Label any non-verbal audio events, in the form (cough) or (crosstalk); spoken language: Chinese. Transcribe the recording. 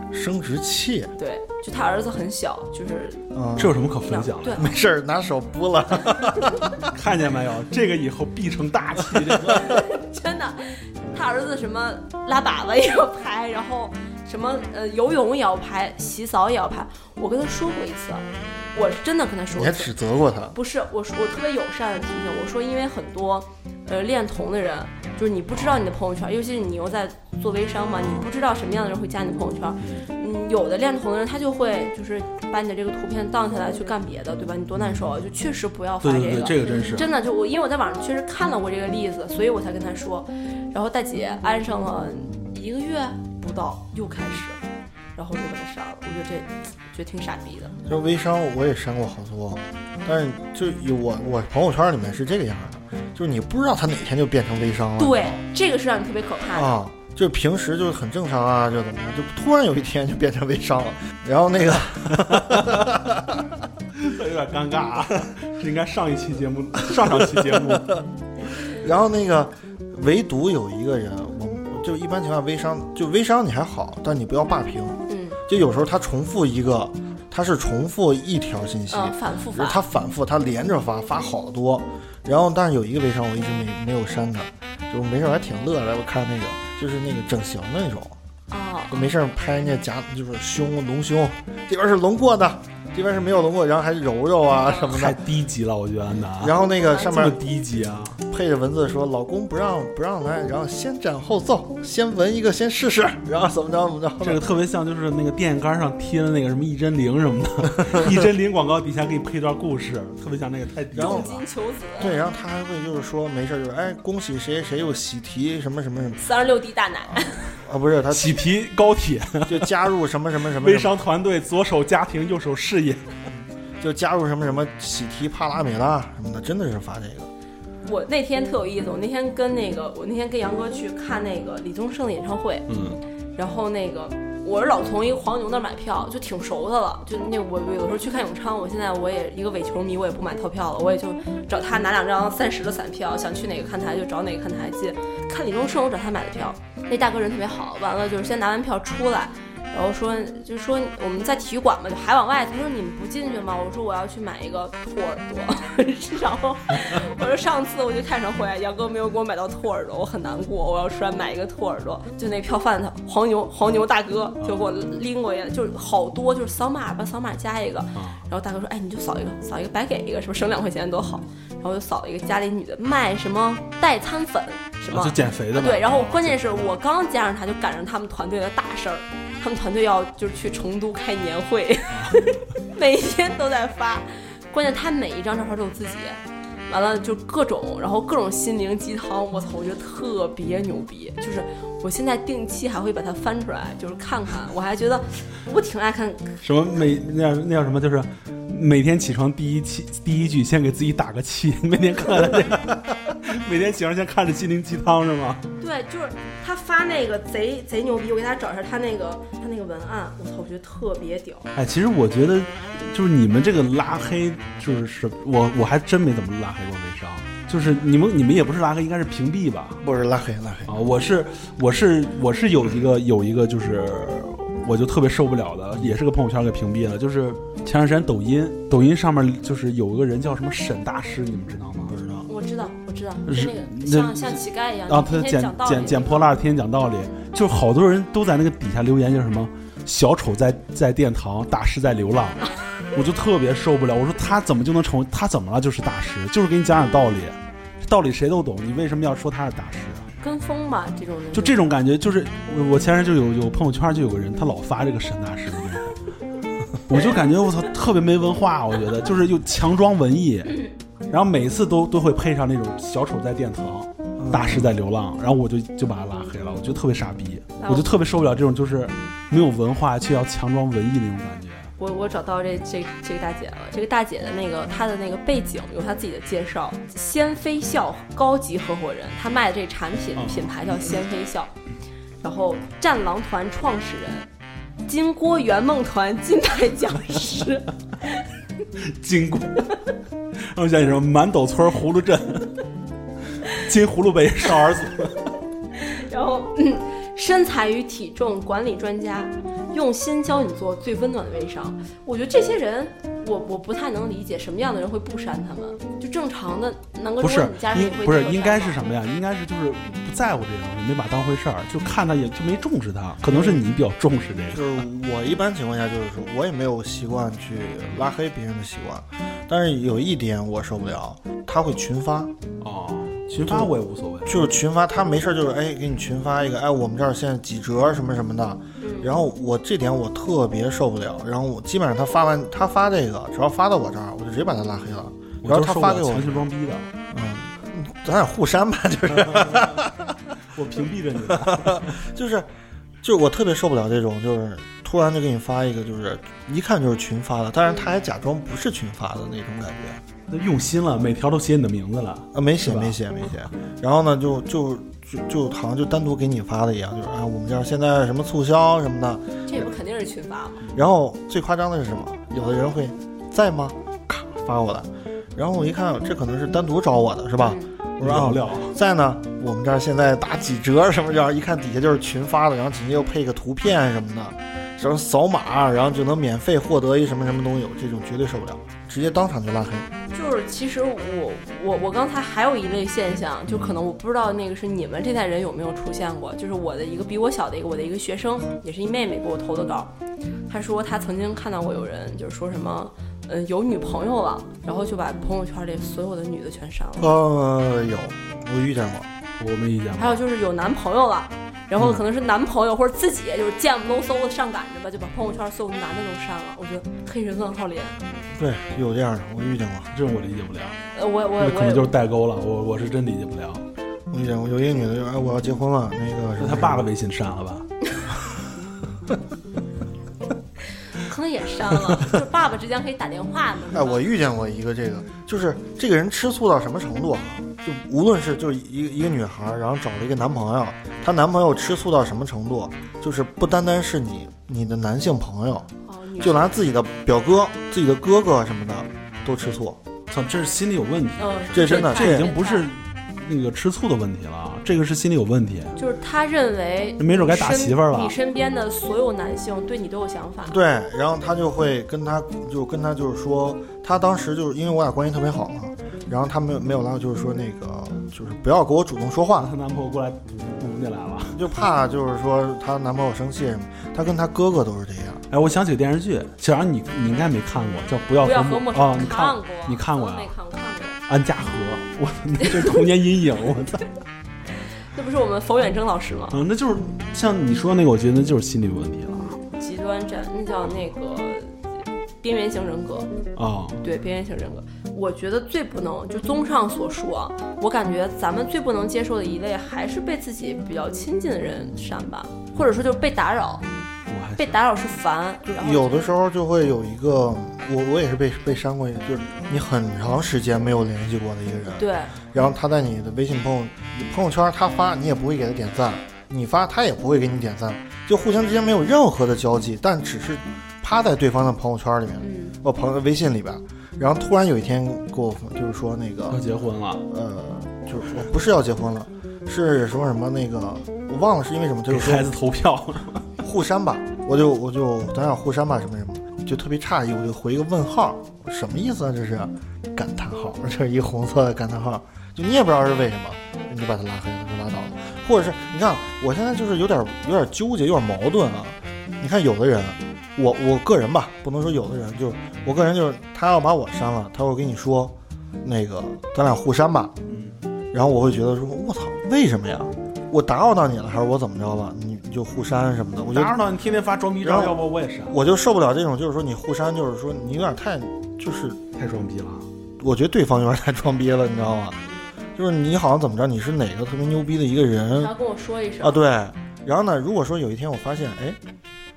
生殖器对，就他儿子很小，就是啊，这有什么可分享的？对， (laughs) 没事儿拿手拨了，看见没有，这个以后必成大 (laughs) 器。这个真的，他儿子什么拉粑粑也要拍，然后什么呃游泳也要拍，洗澡也要拍。我跟他说过一次，我是真的跟他说你过一还次。指责过他？不是，我说我特别友善的提醒我说，因为很多呃恋童的人，就是你不知道你的朋友圈，尤其是你又在做微商嘛，你不知道什么样的人会加你朋友圈。嗯，有的恋童的人他就会就是把你的这个图片荡下来去干别的，对吧？你多难受啊！就确实不要发对这个。对对，这个真是。真的就我，因为我在网上确实看了过这个例子，所以我才跟他说。然后大姐安上了一个月不到，又开始，然后我就把他删了。我觉得这觉得挺傻逼的。就微商我也删过好多，但是就有我我朋友圈里面是这个样的，就是你不知道他哪天就变成微商了。对，这个是让你特别可怕的。啊，就平时就是很正常啊，就怎么样，就突然有一天就变成微商了。然后那个这有点尴尬啊， (laughs) 这应该上一期节目， (laughs) 上上期节目， (laughs) 然后那个，唯独有一个人，我就一般情况下微商，就微商你还好，但你不要霸屏。嗯就有时候他重复一个，他是重复一条信息，嗯，反复比如发。他反复他连着发，发好多。然后但是有一个微商我一直没没有删他，就没事儿还挺乐的。我看那个就是那个整形的那种，啊，就没事儿拍人家假就是胸隆胸，这边是隆过的，这边是没有隆过，然后还揉揉啊什么太的。低级了，我觉得安南。哎然后那个上这么面低级啊！配着文字说：“老公不让不让来，然后先斩后奏，先闻一个先试试，然后怎么着怎么着。”这个特别像，就是那个电线杆上贴的那个什么一针灵什么 (laughs) 的，一针灵广告底下给你配一段故事，特别像那个太低级然后重了。金求子，对，然后他还会就是说没事儿就是哎恭喜谁谁谁又喜提什么什么什么三十六 D 大奶，啊不是他喜提高铁 (laughs) 就加入什么什么什么微什么商团队，左手家庭，右手事业。就加入什么什么喜提帕拉梅拉什么的，真的是发这个我那天特有意思，我那天跟那个，我那天跟杨哥去看那个李宗盛的演唱会，嗯，然后那个我是老从一个黄牛那儿买票，就挺熟的了。就那我我有时候去看永昌，我现在我也一个伪球迷，我也不买套票了，我也就找他拿两张三十的散票，想去哪个看台就找哪个看台进。看李宗盛，我找他买的票，那大哥人特别好。完了就是先拿完票出来。然后说，就说我们在体育馆嘛，就还往外。他说你们不进去吗？我说我要去买一个兔耳朵， (laughs) 然后我说上次我去看演唱会，杨哥没有给我买到兔耳朵，我很难过。我要出来买一个兔耳朵，就那票贩子黄牛黄牛大哥就给我拎过去，就是好多就是扫码把扫码加一个，然后大哥说，哎你就扫一个扫一个白给一个，是不是省两块钱多好？然后我就扫了一个家里女的卖什么代餐粉什么就减肥的嘛。啊嗯对，然后关键是我刚加上他，就赶上他们团队的大事儿，他们团队要就是去成都开年会，啊 (laughs) 每天都在发。关键他每一张照片都有自己，完了就各种，然后各种心灵鸡汤，我操，我觉得特别牛逼。就是我现在定期还会把它翻出来，就是看看，我还觉得我挺爱看什么每那叫那叫什么，就是每天起床第一气第一句先给自己打个气， (laughs) 每天看看这个， (laughs) 每天起床先看着心灵鸡汤是吗？对，就是他发那个贼贼牛逼，我给大家找一下他那个他那个文案，我操，我觉得特别屌。哎，其实我觉得就是你们这个拉黑，就是是我我还真没怎么拉黑过微商，就是你们你们也不是拉黑，应该是屏蔽吧？不是拉黑拉黑。啊，我是我是我是有一个有一个就是我就特别受不了的，也是个朋友圈给屏蔽了。就是前段时间抖音，抖音上面就是有一个人叫什么沈大师，你们知道吗？不知道我知道，我知道，是就那个那像像乞丐一样，啊，他天天捡讲道理嗯捡捡破烂儿，天天讲道理，就是好多人都在那个底下留言，叫什么“小丑在在殿堂，大师在流 (laughs) 浪”，我就特别受不了。我说他怎么就能成为他怎么了？就是大师，就是给你讲点道理，道理谁都懂，你为什么要说他是大师啊？跟风嘛，这种人就这种感觉，就是我我前阵就有有朋友圈就有个人，他老发这个沈大师的东西，我就感觉我操特别没文化，我觉得就是又强装文艺，然后每次都都会配上那种小丑在殿堂，大师在流浪，然后我就就把他拉黑了，我觉得特别傻逼，我就特别受不了这种就是没有文化却要强装文艺那种感觉。我我找到这这这个大姐了，这个大姐的那个她的那个背景有她自己的介绍，仙飞笑高级合伙人，她卖的这产品嗯品牌叫仙飞笑。然后战狼团创始人，金锅圆梦团近代讲师，金锅，让我想起什么满斗村葫芦镇， (laughs) 金葫芦北少儿组，然后、嗯身材与体重管理专家，用心教你做最温暖的微商。我觉得这些人，我我不太能理解什么样的人会不删他们，就正常的能够不如是果你家人应也会不是接受应该删是吗什么呀？应该是就是不在乎这个东西，没把当回事儿，就看他也就没重视他。可能是你比较重视这个，就是我一般情况下就是说，我也没有习惯去拉黑别人的习惯，但是有一点我受不了，他会群发，哦，群发我也无所谓。就是群发，他没事儿就是哎给你群发一个，哎我们这儿现在几折什么什么的，然后我这点我特别受不了，然后我基本上他发完他发这个，只要发到我这儿，我就直接把他拉黑了，然后就他受发不给了我强，行装逼的，嗯，咱俩互删吧，就是。我屏蔽着你。 (laughs) 就是，就是我特别受不了这种，就是突然就给你发一个，就是一看就是群发的，但是他还假装不是群发的那种感觉，那用心了，每条都写你的名字了。啊，没写是吧没写没写，然后呢，就就就就好像就单独给你发的一样，就是啊，我们这儿现在什么促销什么的，这不肯定是群发吗？然后最夸张的是什么？有的人会在吗？咔发过来，然后我一看，这可能是单独找我的是吧？我说啊好，料啊，在呢，我们这儿现在打几折什么这样，一看底下就是群发的，然后紧接着又配个图片什么的，什么扫码，然后就能免费获得一什么什么东西，我这种绝对受不了，直接当场就拉黑。就是其实我我我刚才还有一类现象，就嗯可能我不知道那个是你们这代人有没有出现过，就是我的一个比我小的一个我的一个学生，也是一妹妹给我投的稿，她说她曾经看到过有人就是说什么，嗯，有女朋友了，然后就把朋友圈里所有的女的全删了，呃，有，我遇见过，我没意见吧。还有就是有男朋友了。嗯然后可能是男朋友或者自己，就是贱不搂嗖的上赶着吧，就把朋友圈所有男的都删了。我觉得黑人问号脸，对，有这样的，我遇见过，这种我理解不了，呃，我我那可我也能就是代沟了。我我是真理解不了。我遇见过，有一个女的就哎我要结婚了，那个什那么他爸的微信删了吧？可能也删了，就是爸爸之间可以打电话呢。 (laughs) 哎，我遇见过一个这个，就是这个人吃醋到什么程度啊？就无论是就是一个一个女孩儿，然后找了一个男朋友，她男朋友吃醋到什么程度？就是不单单是你你的男性朋友，哦，女就拿自己的表哥、自己的哥哥什么的都吃醋。操，这是心理有问题。嗯，这真的这已经不是那个吃醋的问题了，这个是心理有问题。就是他认为没准该打媳妇儿了你身边的所有男性对你都有想法，对，然后她就会跟他就跟他就是说，她当时就是因为我俩关系特别好嘛，然后她没有没有拉我，就是说那个就是不要给我主动说话她，男朋友过来堵你来了。就怕就是说她男朋友生气什么。她跟她哥哥都是这样。哎，我想起个电视剧，小杨你你应该没看过，叫《不要不要和和陌陌生啊生，人你看看过，你看过呀啊没？看过，看过。安家和，我 (laughs) 那这童年阴影，我操！ (laughs) 那不是我们冯远征老师吗？嗯，那就是像你说那个，我觉得那就是心理有问题了极端战，那叫那个边缘型人格。啊。对边缘型人格，我觉得最不能就综上所述啊，我感觉咱们最不能接受的一类还是被自己比较亲近的人删吧，或者说就是被打扰，我还被打扰是烦，然后有的时候就会有一个，我我也是被被删过一个，就是你很长时间没有联系过的一个人，对然后他在你的微信朋友你朋友圈他发，你也不会给他点赞，你发他也不会给你点赞，就互相之间没有任何的交际，但只是趴在对方的朋友圈里面，嗯我朋友微信里边，然后突然有一天给我就是说那个要结婚了，呃，就是我不是要结婚了，是说什么那个我忘了是因为什么，就给是说孩子投票， (laughs) 互删吧，我就我就咱俩互删吧，什么什么，就特别诧异，我就回一个问号，什么意思啊？这是感叹号， (laughs) 这是一个红色的感叹号，就你也不知道是为什么，你就把他拉黑了，就拉倒了。或者是你看，我现在就是有点有点纠结，有点矛盾啊。你看有的人，我我个人吧，不能说有的人，就是我个人就是他要把我删了，他会跟你说，那个咱俩互删吧，嗯然后我会觉得说，我操，为什么呀？我打扰到你了，还是我怎么着了？你你就互删什么的，我觉得打扰到你天天发装逼照，然后要不我也啊删，我就受不了这种，就是说你互删，就是说你有点太，就是太装逼了。我觉得对方有点太装逼了，你知道吗？就是你好像怎么着，你是哪个特别牛逼的一个人啊他跟我说一声啊？对。然后呢，如果说有一天我发现，哎，